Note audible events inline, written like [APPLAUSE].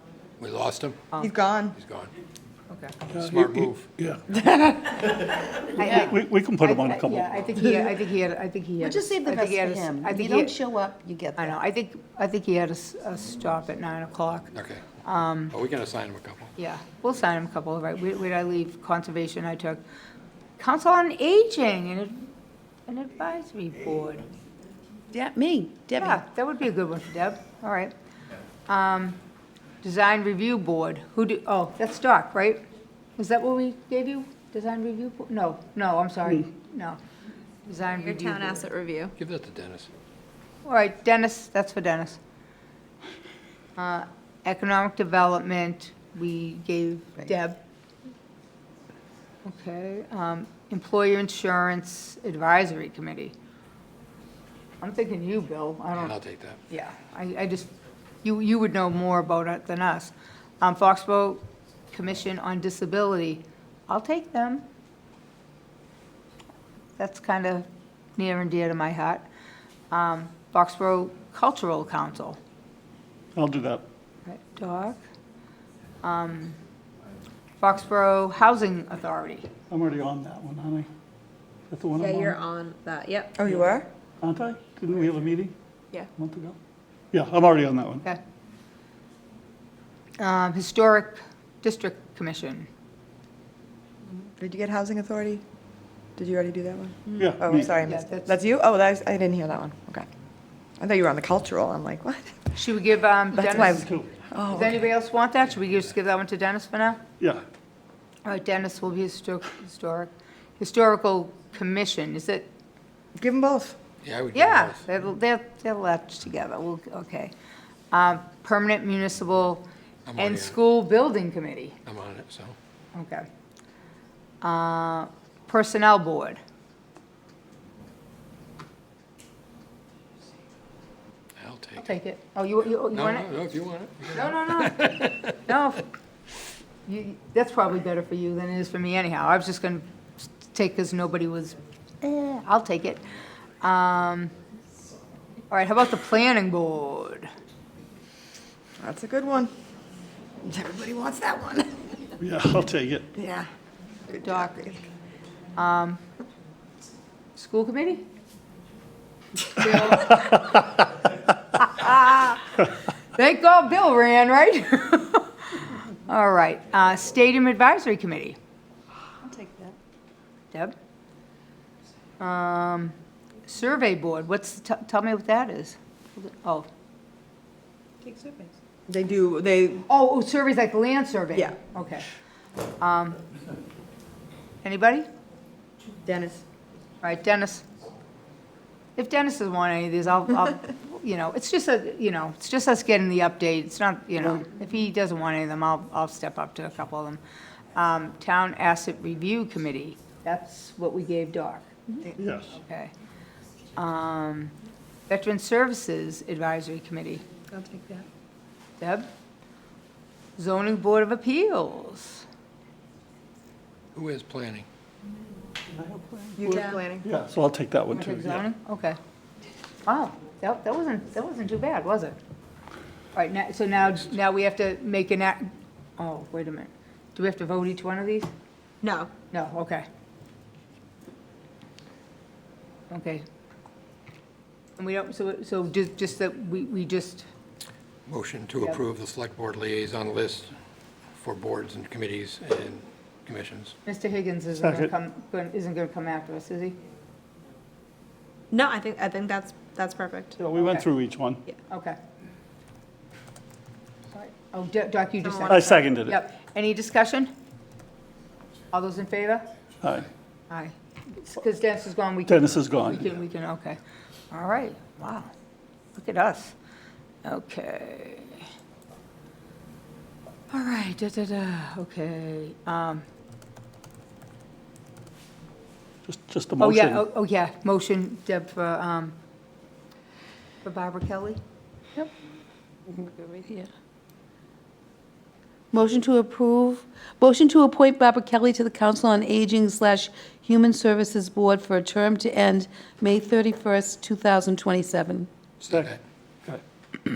We lost him? He's gone. He's gone. Okay. Uh, Smart move. Yeah, I- I- we, we can put him on I- a couple. Yeah, I think he, had- I think he had, I think he had. But just save the I think best he for had a s- him. I If you think he don't had, show up, you get I know, that. I think, I think he had a, s- a stop at 9 o'clock. Okay. Um. But we can assign him a couple. Yeah, we'll sign him a couple, right? Where where did I leave conservation? I took Council on Aging and ad- an advisory board. Yeah, me, Yeah, Debbie. that would be a good one for Deb, all right. Um, Design Review Board, who do, oh, that's Doc, right? Was that what we gave you? Design Review? Bo- No, no, I'm sorry, no. Design Your Review town Board. asset review. Give that to Dennis. All right, Dennis, that's for Dennis. Uh, Economic Development, we gave Deb. Okay, um, Employer Insurance Advisory Committee. I'm thinking you, Bill, I don't. I'll take that. Yeah, I, I just, you, you would know more about it than us. Um, Foxborough Commission on Disability, I'll take them. That's kind of near and dear to my heart. Um, Foxborough Cultural Council, I'll do that. right, Doc? Um, Foxborough Housing Authority, I'm already on that one, aren't I? That's the one Yeah, I'm you're on, on that, yep. Oh, you are? aren't I? Didn't we have a meeting Yeah. a month ago? Yeah, I'm already on that one. okay. Um, Historic District Commission, Did you get housing authority? Did you already do that one? Mm. Yeah. Oh, me. I'm sorry, I Yeah, missed that's- it. That's you? Oh, that's, I didn't hear that one. Okay. I thought you were on the cultural. I'm like, what? [LAUGHS] she would give um, That's why I Dennis, was- Two. does anybody else want that? Should we just give that one to Dennis for now? Yeah, All right, Dennis will be histo- historic, historical commission, is it? Give them both. Yeah, I would give him Yeah, both. they're, they're, they're left together, we'll, okay. Um, Permanent municipal I'm on and it. school building committee, I'm on it, so. okay. Uh, Personnel board, I'll take I'll it. take it. Oh, you, you, you No, want no, it? no, if you want it. you No, no, no, no. You, that's probably better for you than it is for me anyhow. I was just gonna s- take, because nobody was, eh, I'll take it. Um, all right, how about the planning board? That's a good one. Everybody wants that one. yeah, I'll take it. Yeah. Doc. Um, School committee? Bill. Thank God Bill ran, right? [LAUGHS] All right, uh, stadium advisory committee. I'll take that. Deb? Um, Survey Board, what's, t- tell me what that is. Oh, They do, they, oh, oh, surveys like the land survey? Yeah. Okay. Um, Anybody? All Dennis. right, Dennis. If Dennis doesn't want any of these, I'll, I'll, [LAUGHS] you know, it's just a, you know, it's just us getting the update. It's not, you know, if he doesn't want any of them, I'll, I'll step up to a couple of them. Um, Town Asset Review Committee, that's what we gave Doc. Yes. Okay. Um, Veteran Services Advisory Committee, I'll take that. Deb? Zoning Board of Appeals, Who is planning? You do planning. Yeah, so I'll take that one too. yeah. zoning, okay. Wow, that, that wasn't, that wasn't too bad, was it? All right, now, so now, now we have to make an act, oh, wait a minute. Do we have to vote each one of these? No. No, okay. Okay. And we don't, so, so just, just that, we, we just, Motion to Yep. approve the select board liaison list for boards and committees and commissions. Mr. Higgins isn't gonna Second. come, gonna- isn't gonna come after us, is he? No, I think, I think that's, that's perfect. Yeah, we went Okay. through each one. Okay. All right. Oh, Do- Doc, you just Someone said. I seconded it. Yep. Any discussion? All those in favor? Aye. Aye. Because Dennis is gone, we can. Dennis is We gone. can, we can, okay. All right, wow. Look at us. Okay. All right, da-da-da, okay. Um, Just, just a Oh, motion. yeah, oh, oh, yeah, motion, Deb, for, um, for Barbara Kelly? Motion to approve, motion to appoint Barbara Kelly to the Council on Aging slash Human Services Board for a term to end May 31st, 2027. Second.